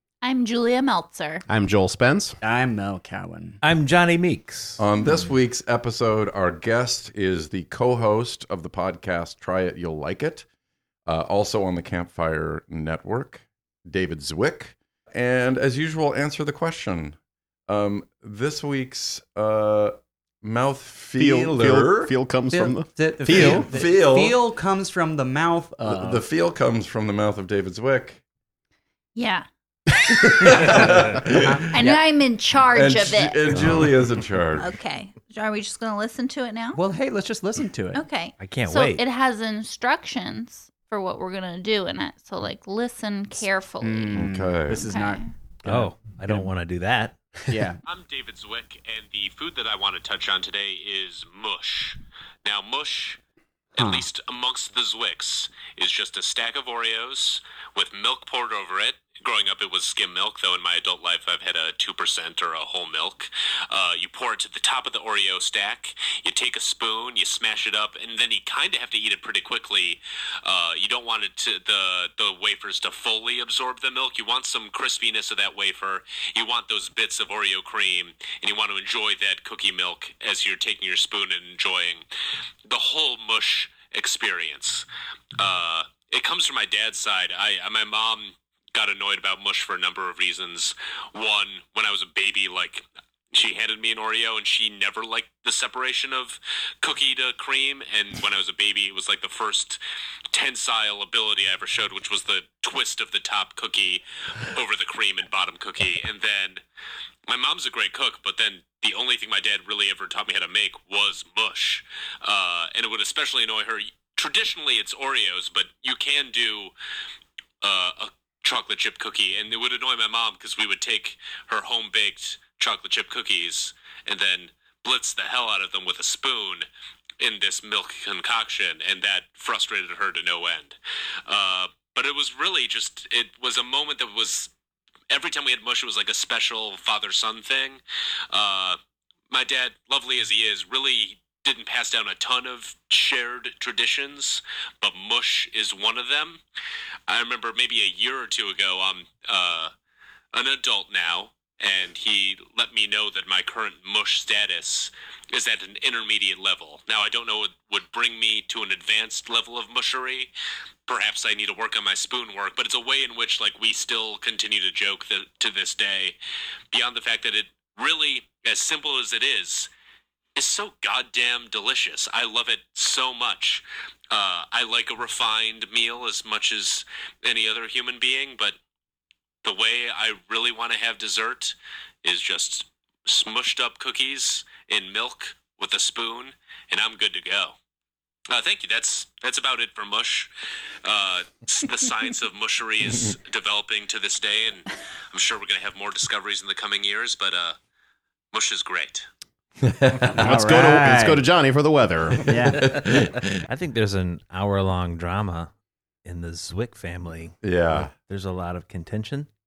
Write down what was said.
I'm Julia Meltzer. I'm Joel Spence. I'm Mel Cowan. I'm Johnny Meeks. On this week's episode, our guest is the co host of the podcast Try It, You'll Like It, uh, also on the Campfire Network, David Zwick. And as usual, answer the question. Um, this week's uh, mouth feeler. feel, feel comes from the. the, Feel. the Feel. feel comes from the mouth The, of Uh, the feel comes from the mouth of David Zwick. Yeah. and And I'm in charge of Ju- it. and Julia's in charge. Okay. Are we just going to listen to it now? well, hey, let's just listen to it. Okay. I can't so wait. it has instructions for what we're going to do in it. So, like, listen carefully. mm, Okay. This is not. oh, I don't want to do that. Yeah. I'm David Zwick, and the food that I want to touch on today is mush. Now, mush, at least amongst the Zwicks, is just a stack of Oreos with milk poured over it. Growing up, it was skim milk, though in my adult life, I've had a 2% or a whole milk. Uh, you pour it to the top of the Oreo stack, you take a spoon, you smash it up, and then you kind of have to eat it pretty quickly. Uh, you don't want it to, the, the wafers to fully absorb the milk. You want some crispiness of that wafer. You want those bits of Oreo cream, and you want to enjoy that cookie milk as you're taking your spoon and enjoying the whole mush experience. Uh, it comes from my dad's side. I, I my mom got annoyed about mush for a number of reasons. One, when I was a baby, like she handed me an Oreo and she never liked the separation of cookie to cream. And when I was a baby, it was like the first tensile ability I ever showed, which was the twist of the top cookie over the cream and bottom cookie. And then my mom's a great cook, but then the only thing my dad really ever taught me how to make was mush. Uh, and it would especially annoy her. Traditionally, it's Oreos, but you can do uh, a chocolate chip cookie, and it would annoy my mom because we would take her home baked chocolate chip cookies and then blitz the hell out of them with a spoon in this milk concoction, and that frustrated her to no end. Uh, but it was really just it was a moment that was every time we had mush, it was like a special father son thing. Uh, my dad, lovely as he is, really didn't pass down a ton of shared traditions, but mush is one of them. I remember maybe a year or two ago, I'm uh, an adult now, and he let me know that my current mush status is at an intermediate level. Now, I don't know what would bring me to an advanced level of mushery. Perhaps I need to work on my spoon work, but it's a way in which, like, we still continue to joke th- to this day, beyond the fact that it really, as simple as it is, is so goddamn delicious. I love it so much. Uh, I like a refined meal as much as any other human being, but the way I really want to have dessert is just smushed up cookies in milk with a spoon, and I'm good to go. Uh, thank you. That's that's about it for mush. Uh, s- the science of mushery is developing to this day, and I'm sure we're going to have more discoveries in the coming years. But uh, mush is great. Let's go to let's go to Johnny for the weather. Yeah. I think there's an hour long drama in the Zwick family. Yeah. There's a lot of contention,